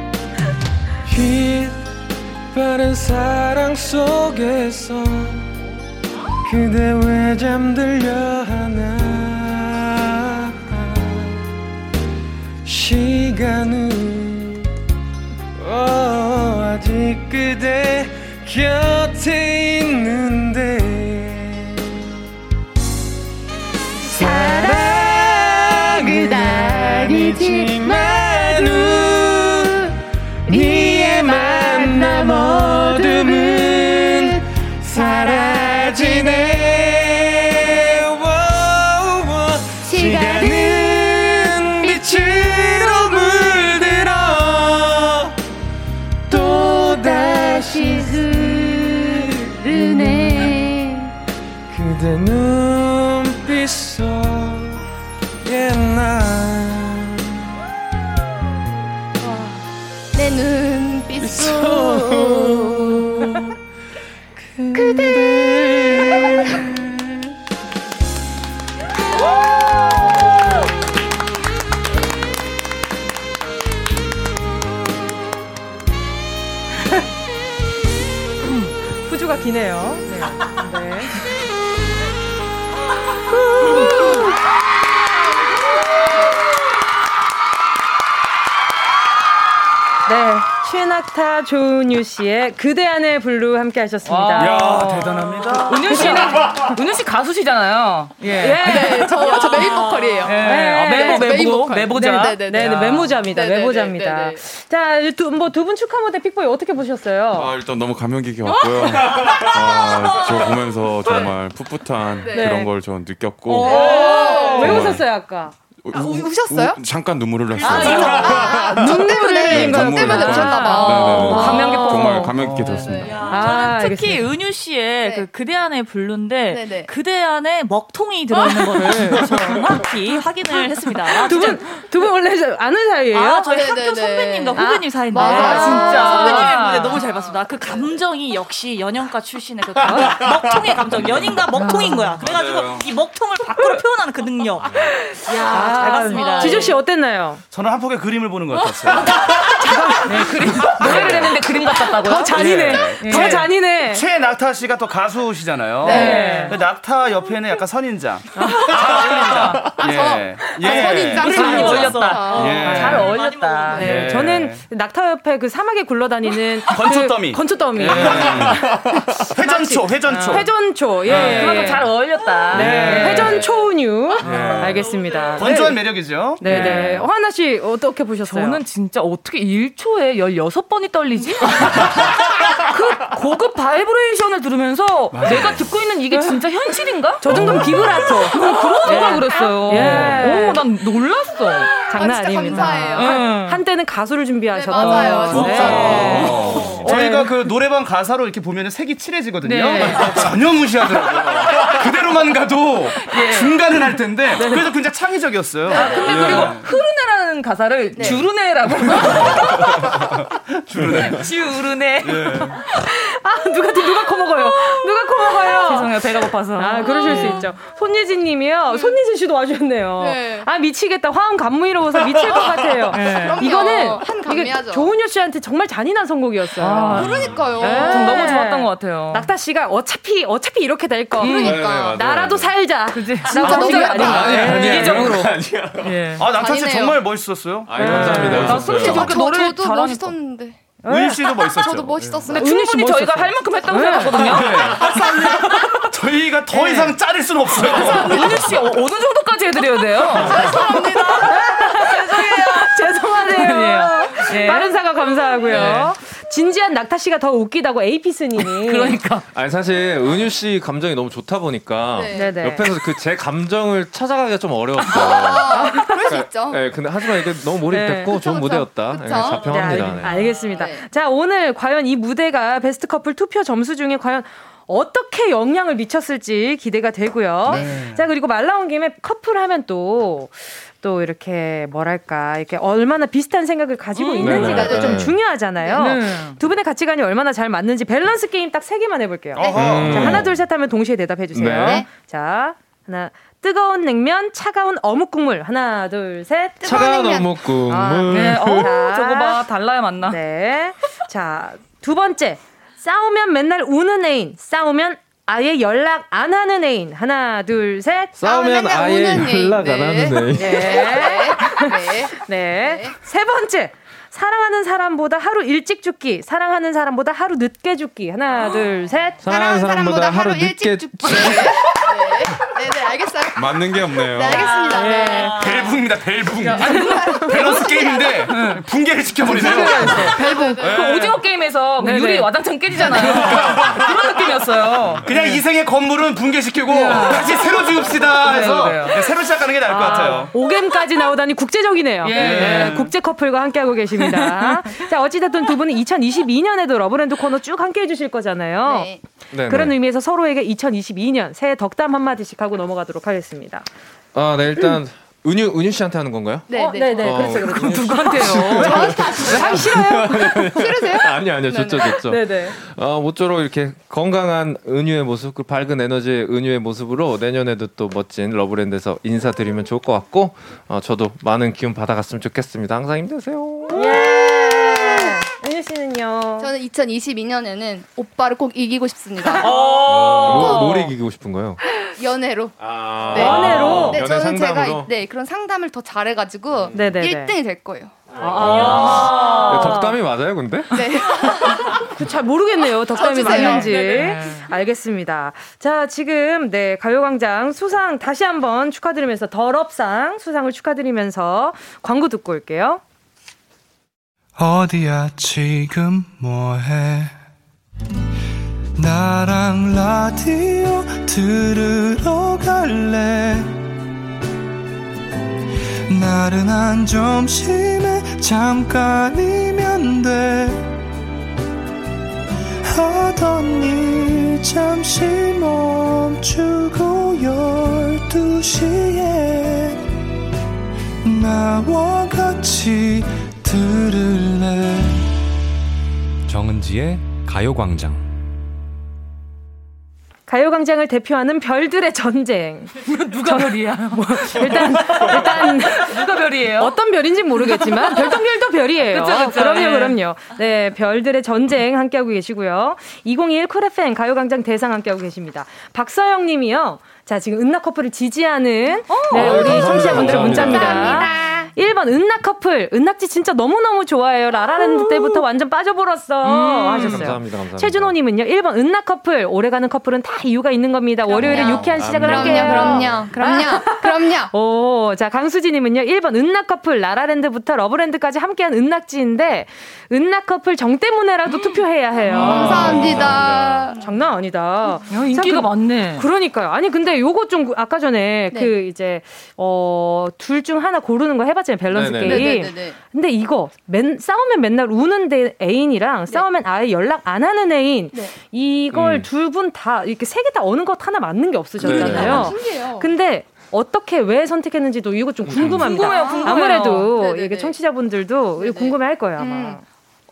빛바른 사랑 속에서 그대 왜 잠들려 하나 시간은 어, 아직 그대 곁에 있는데 사랑은 아니지만 우 니의 만남 어둠은 사라지네 워우워. 시간은 빛으로 물들어 또다시 흐르네 그대 눈빛 속에 나 내 눈빛 속 그대 후주가 기네요. 네. 네. 네, 최낙타 조은유 씨의 그대 안에 블루 함께 하셨습니다. 아, 야, 대단합니다. 은유 씨는 아. 은유 씨 가수시잖아요. 예. 네, 저, 저 메인 보컬이에요. 예. 아, 네, 메모 메인 메모 보컬. 메모자. 네, 네, 네, 네, 메모자입니다. 네네네, 메모자입니다. 네네. 자, 두, 뭐, 두 분 축하 무대 픽보이 어떻게 보셨어요? 아, 일단 너무 감명 깊게 봤고요. 아, 저 보면서 정말 풋풋한 네. 어. 그런 걸 저 느꼈고. 왜 정말. 웃었어요, 아까? 아, 우- 우셨어요? 우- 잠깐 눈물을 흘렸어요. 네, 아, 이거. 아, 아, 저 때문에 흘린 저 거구나. 때문에 오셨나 아. 네, 봐. 네네네. 감명 깊어서. 정말 감명 깊게 들었습니다. 야, 아, 저는 특히 알겠습니다. 은유 씨의 네. 그 그대 안의 블루인데 네네. 그대 안에 먹통이 들어있는 거를 그렇죠. 정확히 확인을 했습니다. 두 분, 두 분 원래 저- 아는 사이예요 네, 아, 저희 네네네. 학교 선배님과 후배님 사이인데. 맞아, 아, 진짜. 선배님의 무대 너무 잘 봤습니다. 그 감정이 역시 연연과 출신의 그 감- 먹통의 감정. 연인과 먹통인 거야. 그래가지고 맞아요. 이 먹통을 밖으로 표현하는 그 능력. 아, 이야, 잘 봤습니다. 아, 음. 지조 씨 어땠나요? 저는 한 폭의 그림을 보는 것 같았어요. 노래를 했는데 그림 같았다고요? 더 잔인해. 네. 더 잔인해. 네. 최낙타 씨가 또 가수시잖아요. 네. 그 낙타 옆에는 약간 선인장. 잘 어울린다. 예. 예. 아, 선인장. 우리 많이 올렸다. 예. 잘 어울렸다. 네, 네. 저는 낙타 옆에 그 사막에 굴러다니는 건초 더미. 그, 건초 더미. 회전초, 회전초. 회전초. 예. 아, 그만큼 잘 어울렸다. 네. 회전초우뉴. 알겠습니다. 건조한 매력이죠. 예. 네, 네. 화나 씨 어떻게 보셨어요? 저는 진짜 어떻게 1초에 16번이 떨리지? 그 고급 바이브레이션을 들으면서 내가 듣고 있는 이게 진짜 현실인가? 네. 저 정도면 비브라토. 그런 생각 그랬어요. 예. 오, 난 놀랐어. 아, 장난 진짜 아닙니다. 감사해요. 한- 한때는 가수를 준비하셨던. 네, 맞아요. 진짜로. 저희가 그 노래방 가사로 이렇게 보면 색이 칠해지거든요. 네. 전혀 무시하더라고요. 그대로만 가도 중간은 할 텐데. 그래서 굉장히 창의적이었어요. 근데 그리고 흐르네라는 가사를 주르네라고. 주르네. 주르네. 아, 누가, 누가 커먹어요? 누가 커먹어요? 죄송해요, 배가 고파서. 아, 그러실 수 있죠. 손예진 님이요. 손예진 씨도 와주셨네요. 음. 네. 아, 미치겠다. 화음 감미로워서 미칠 것 같아요. 그럼요. 이거는 한 이게 감미하죠. 조은효 씨한테 정말 잔인한 선곡이었어요. 아, 그러니까요. 네. 전 너무 좋았던 것 같아요. 음. 낙타 씨가 어차피 어차피 이렇게 될 거. 네, 그러니까. 네. 나라도 살자. 그지? 진짜 너무 아닌가? 예쁘다. 아닌가? 예. 이기적으로. 네. 아, 낙타 씨 잔인해요. 정말 멋있었어요. 네. 아, 감사합니다. 나 오셨어요. 소름 끼쳐. 아, 저렇게 저, 노래를 저도 잘하니까. 멋있었는데. 우유 씨도 멋있었죠. 그렇죠. 저도 멋있었어요. 근데 음, 충분히 충분히 저희가 할 만큼 했다고 생각하거든요. 네. 저희가 더 이상 자를 순 없어요. 은유 씨 어, 어느 정도까지 해드려야 돼요? 죄송하네요. 예. 빠른 사과 감사하고요. 진지한 낙타 씨가 더 웃기다고 에이피스님이. 네. 그러니까. 아니 사실 은유 씨 감정이 너무 좋다 보니까 네. 네네. 옆에서 그 제 감정을 찾아가기가 좀 어려웠어요. 그럴 수 있죠. 네. 네, 근데 하지만 이게 너무 몰입됐고 그쵸, 좋은 그쵸. 무대였다. 그쵸. 네, 네, 자평합니다. 네. 알, 겠습니다 네. 자, 오늘 과연 이 무대가 베스트 커플 투표 점수 중에 과연 어떻게 영향을 미쳤을지 기대가 되고요. 네. 자, 그리고 말 나온 김에 커플 하면 또, 또 이렇게 뭐랄까, 이렇게 얼마나 비슷한 생각을 가지고 있는지가 네네. 또 좀 네. 중요하잖아요. 네. 두 분의 가치관이 얼마나 잘 맞는지 밸런스 게임 딱 세 개만 해볼게요. 음. 자, 하나, 둘, 셋 하면 동시에 대답해 주세요. 네. 네. 자, 하나, 뜨거운 냉면, 차가운 어묵 국물. 하나, 둘, 셋. 차가운 냉면. 어묵 국물. 아, 네, 어우, 자. 저거 봐. 달라야 아. 만나. 네. 자, 두 번째. 싸우면 맨날 우는 애인. 싸우면 아예 연락 안 하는 애인. 하나, 둘, 셋. 싸우면 싸우면 아예 우는 애인. 연락 안 네. 하는 애. 네. 네. 네. 세 번째. 사랑하는 사람보다 하루 일찍 죽기. 사랑하는 사람보다 하루 늦게 죽기. 하나, 둘, 셋. 사랑하는 사람보다 하루 늦게 죽- 네. 네. 네, 알겠어요. 맞는 게 없네요. 네, 알겠습니다. 네. 벨붕입니다, 벨붕. 밸런스 게임인데 네. 붕괴를 시켜버리네요. 그 오징어 게임에서 그 네, 유리 네. 와장창 깨지잖아요. 그런 느낌이었어요. 그냥 이생의 건물은 붕괴시키고 다시 새로 지읍시다 해서 그래요, 네, 새로 시작하는 게 나을 것 같아요. 5겜까지 나오다니 국제적이네요. 예. 네, 국제 커플과 함께하고 계십니다. 자, 어찌됐든 두 분은 2022년에도 러브랜드 코너 쭉 함께해 주실 거잖아요. 네. 네, 그런 네. 의미에서 서로에게 2022년 새해 덕담 한마디씩 하고 넘어가도록 하겠습니다. 아, 네 일단 은유 은유 씨한테 하는 건가요? 네. 네. 네. 어, 그렇죠, 그렇죠. 누구한테요? 하기 싫어요? 싫으세요? 아니 아니요 좋죠 좋죠. 네네. 아, 모쪼록 이렇게 건강한 은유의 모습, 그 밝은 에너지의 은유의 모습으로 내년에도 또 멋진 러브랜드에서 인사드리면 좋을 것 같고, 어, 저도 많은 기운 받아갔으면 좋겠습니다. 항상 힘내세요. 은유 씨는요? 저는 2022년에는 오빠를 꼭 이기고 싶습니다. 뭐, 뭘 이기고 싶은 거예요? 연애로. 네. 연애로? 네, 어, 연애 저는 상담으로? 제가 네, 그런 상담을 더 잘해가지고 네, 네, 네. 1등이 될 거예요. 아, 덕담이 네, 맞아요, 근데? 네. 그 잘 모르겠네요. 덕담이 쳐주세요. 네, 맞는지. 알겠습니다. 자, 지금 네 가요광장 수상 다시 한번 축하드리면서 더럽상 수상을 축하드리면서 광고 듣고 올게요. 어디야 지금 뭐해 나랑 라디오 들으러 갈래 다른 한 점심에 잠깐이면 돼 하던 일 잠시 멈추고 열두 시에 나와 같이 들을래 정은지의 가요광장. 가요광장을 대표하는 별들의 전쟁. 누가 별이야? 일단 일단 누가 별이에요? 어떤 별인지 모르겠지만 별똥별도 별이에요. 그쵸, 그쵸. 럼요 네. 그럼요. 네, 별들의 전쟁 함께하고 계시고요. 2021 쿨FM 가요광장 대상 함께하고 계십니다. 박서영 님이요. 자, 지금 은나 커플을 지지하는 네, 우리 감사합니다. 청취자분들 문자입니다. 감사합니다. 1번 은낙 커플. 은낙지 진짜 너무너무 좋아해요. 라라랜드 때부터 완전 빠져버렸어. 음. 하셨어요. 감사합니다, 감사합니다. 최준호님은요. 1번 은낙 커플. 오래가는 커플은 다 이유가 있는 겁니다. 월요일에 유쾌한 시작을 그럼요, 할게요. 아, 그럼요, 그럼요, 그럼요. 오, 자, 강수진님은요. 1번 은낙 커플, 라라랜드부터 러브랜드까지 함께한 은낙지인데, 은낙 커플 정 음. 때문에라도 투표해야 해요. 감사합니다. 장난 아니다. 아. 인기가 그 많네. 그러니까요. 아니, 근데 요거 좀 아까 전에 네. 그 이제, 어, 둘 중 하나 고르는 거 해봤잖아요. 밸런스 네네네. 게임. 네네네네. 근데 이거, 맨, 싸우면 맨날 우는 데 애인이랑 네. 싸우면 아예 연락 안 하는 애인, 이걸 음. 두 분 다 이렇게 세 개 다 어느 것 하나 맞는 게 없으셨잖아요. 그, 네네. 신기해요. 어. 근데 어떻게 왜 선택했는지도 이거 좀 궁금합니다. 궁금해요, 궁금해요. 아무래도 이게 청취자분들도 이거 궁금해할 거예요 아마. 음.